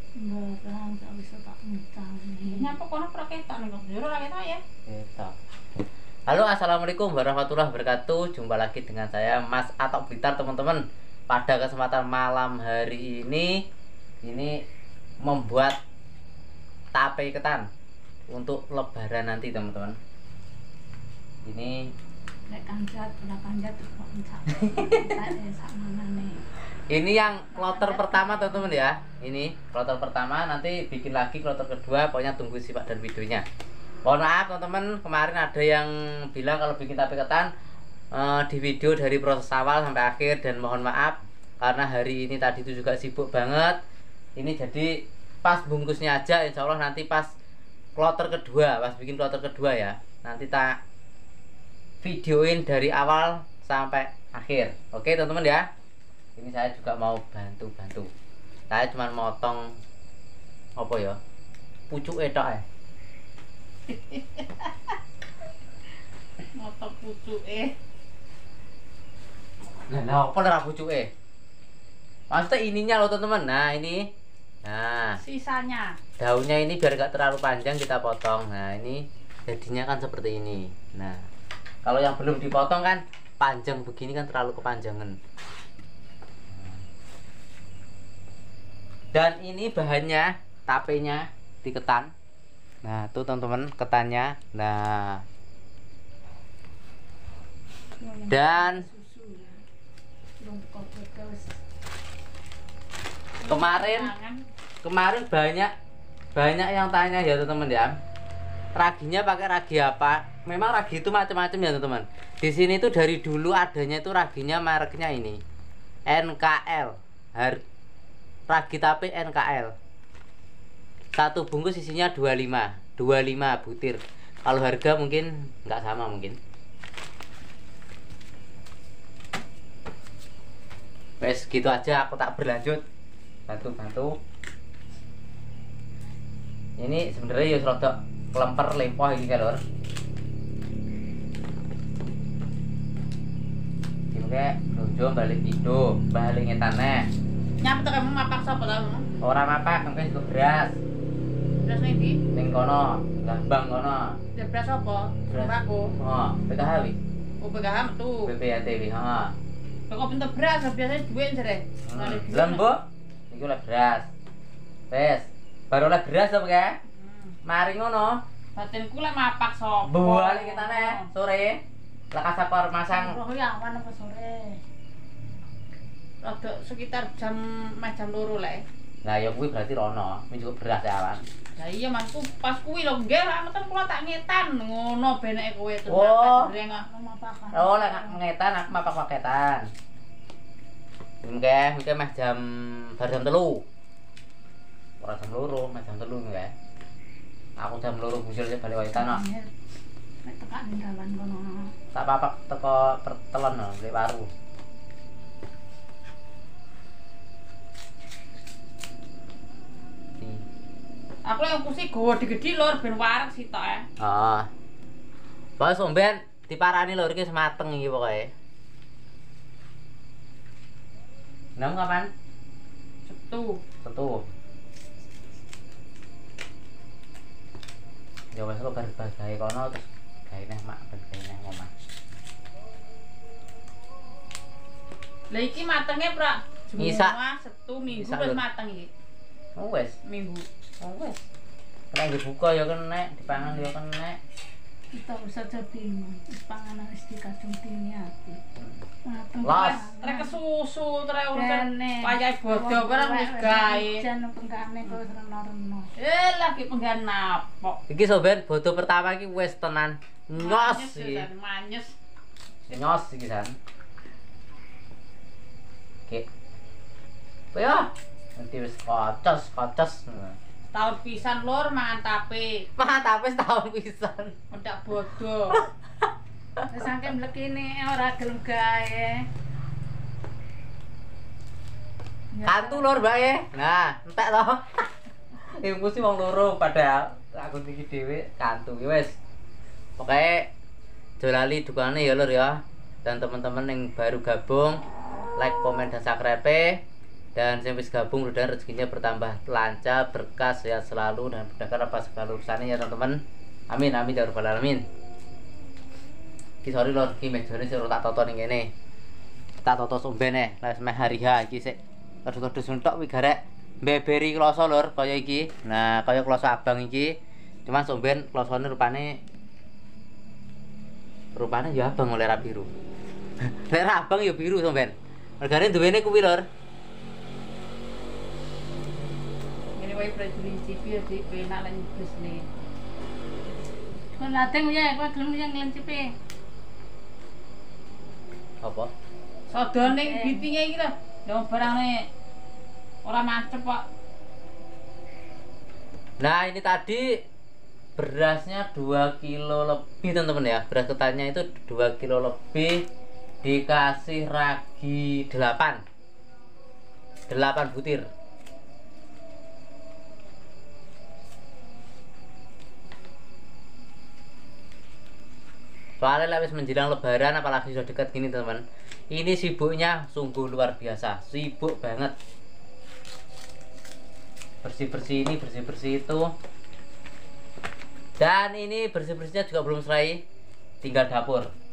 Barang tak bisa tak ngetahui. Nyapa kono praketan nih kok. Jero raketan ya. Kita. Halo assalamualaikum warahmatullahi wabarakatuh Jumpa lagi dengan saya Mas Atok Blitar teman-teman Pada kesempatan malam hari ini Ini membuat tape ketan Untuk lebaran nanti teman-teman Ini Lek kanjat, lek kanjat kok entak. Ini yang kloter pertama teman-teman ya. Ini kloter pertama nanti bikin lagi kloter kedua Pokoknya tunggu simak dan videonya Mohon maaf teman-teman kemarin ada yang bilang kalau bikin tape ketan eh, di video dari proses awal sampai akhir dan mohon maaf karena hari ini tadi itu juga sibuk banget. Ini jadi pas bungkusnya aja insya Allah nanti pas kloter kedua pas bikin kloter kedua ya. Nanti tak videoin dari awal sampai akhir. Oke teman-teman ya ini saya juga mau bantu-bantu saya cuma motong apa ya pucuk etok ya Moto pucuke. Nah, nah apa ora pucuke? Maksudnya ininya loh teman-teman. Nah, ini. Nah, Sisanya. daunnya ini biar gak terlalu panjang kita potong. Nah, ini jadinya kan seperti ini. Nah, kalau yang belum dipotong kan panjang begini kan terlalu kepanjangan. Dan ini bahannya, tapenya diketan. Nah, tuh teman-teman ketannya. Nah, dan kemarin kemarin banyak banyak yang tanya ya teman-teman ya. Raginya pakai ragi apa? Memang ragi itu macam-macam ya teman-teman. Di sini tuh dari dulu adanya itu raginya mereknya ini. NKL Har ragi tapi NKL satu bungkus isinya 25 25 butir. Kalau harga mungkin nggak sama mungkin. Wes gitu aja. Aku tak berlanjut. Bantu-bantu. Ini sebenarnya ya rodok kelemper lempoh ini kan lor. Kayak dojo balik ido balik ngetane Nyapa tuh kamu mapak sapa ta kamu? orang apa mungkin juga beras Beras iki. ning kono gambang kono Ya beras apa? Sembako. oh PKH wi Oh PKH metu. BPAT wi ha Kok pinter beras biasanya duit jare. Hmm. lembo iki oleh beras wes baru oleh beras apa kayak mari ngono Batinku lek mapak sapa? balik ketane sore lekas sapor masang Roh ya awan apa sore? Rada sekitar jam meh jam loro lek. Nah, ya kuwi berarti rono, ini juga beras ya, Wan. Lah iya masku pas kuwi lho nggih lah meten kula tak ngetan ngono beneke kowe tuh Oh. kok. Mapakan. Oh, lek ngetan aku mapak paketan. Mungkin mungkin meh jam bar jam telu. Ora jam loro, meh jam telu mungkin. Aku jam loro busil aja balik waitan no. Lek tekan ning dalan kono. Tak papak teko pertelon beli waru. Nih. Aku lek kusi gede-gede lur ben wareg sitok ya. Oh. Bos somben diparani lho iki semateng iki pokoke. Nam kapan? Setu. Setu. Ya wes kok bar gawe kono terus gawe neh mak ben gawe neh omah. Lah iki matenge pra Ngisa. Jumat, Setu, Minggu wis mateng iki. Oh wes, Minggu. Oh wes. Kena dibuka ya kena, dipangan ya kena. Kita bisa jadi wis panganan wis dikacung tini ati. Mateng. Las. Trek kesusu, trek urusan payah bodoh barang wis gawe. Jan penggane kok wis reno-reno. Eh lagi penggan napok. Iki soben bodo pertama iki wes tenan. Nyos iki. Manyes. Nyos iki san. Oke. Apa ya? Nanti wis kocos, kocos. Tahun pisan lur mangan tape. Mah tapi setahun pisan. Mendak bodoh. Wis saking mlekine ora gelem gawe. Ya, Kantu lur mbak ya. Nah, entek toh. Ilmu sih wong loro padahal aku iki dhewe kantu ya wis. Pokoke aja lali dukane ya lur ya. Dan teman-teman yang baru gabung, like, komen dan subscribe. Dan yang wis gabung mudah rezekinya bertambah lancar berkah sehat selalu dan mudahkan apa segala urusannya ya teman-teman. Amin amin ya rabbal alamin. Iki sorry lor iki mejane sing tak toto ning kene. Tak toto sumbene les meh hari ha iki sik. Terus-terus suntok wi beberi kloso lor kaya iki. Nah kaya kloso abang iki. Cuman sumben klosone rupane rupane ya abang oleh biru. Lek ra abang ya biru sumben mergane duwene kuwi lor Penak lan bisnis. Kon ya, kok gelem yang apa Sodone bitinge iki lho. Ora macep kok. Nah ini tadi berasnya 2 kilo lebih teman-teman ya beras ketannya itu 2 kilo lebih dikasih ragi 8 8 butir soalnya habis menjelang lebaran apalagi sudah dekat gini teman. Ini sibuknya sungguh luar biasa. Sibuk banget. Bersih bersih ini bersih bersih itu. Dan ini bersih bersihnya juga belum selesai tinggal dapur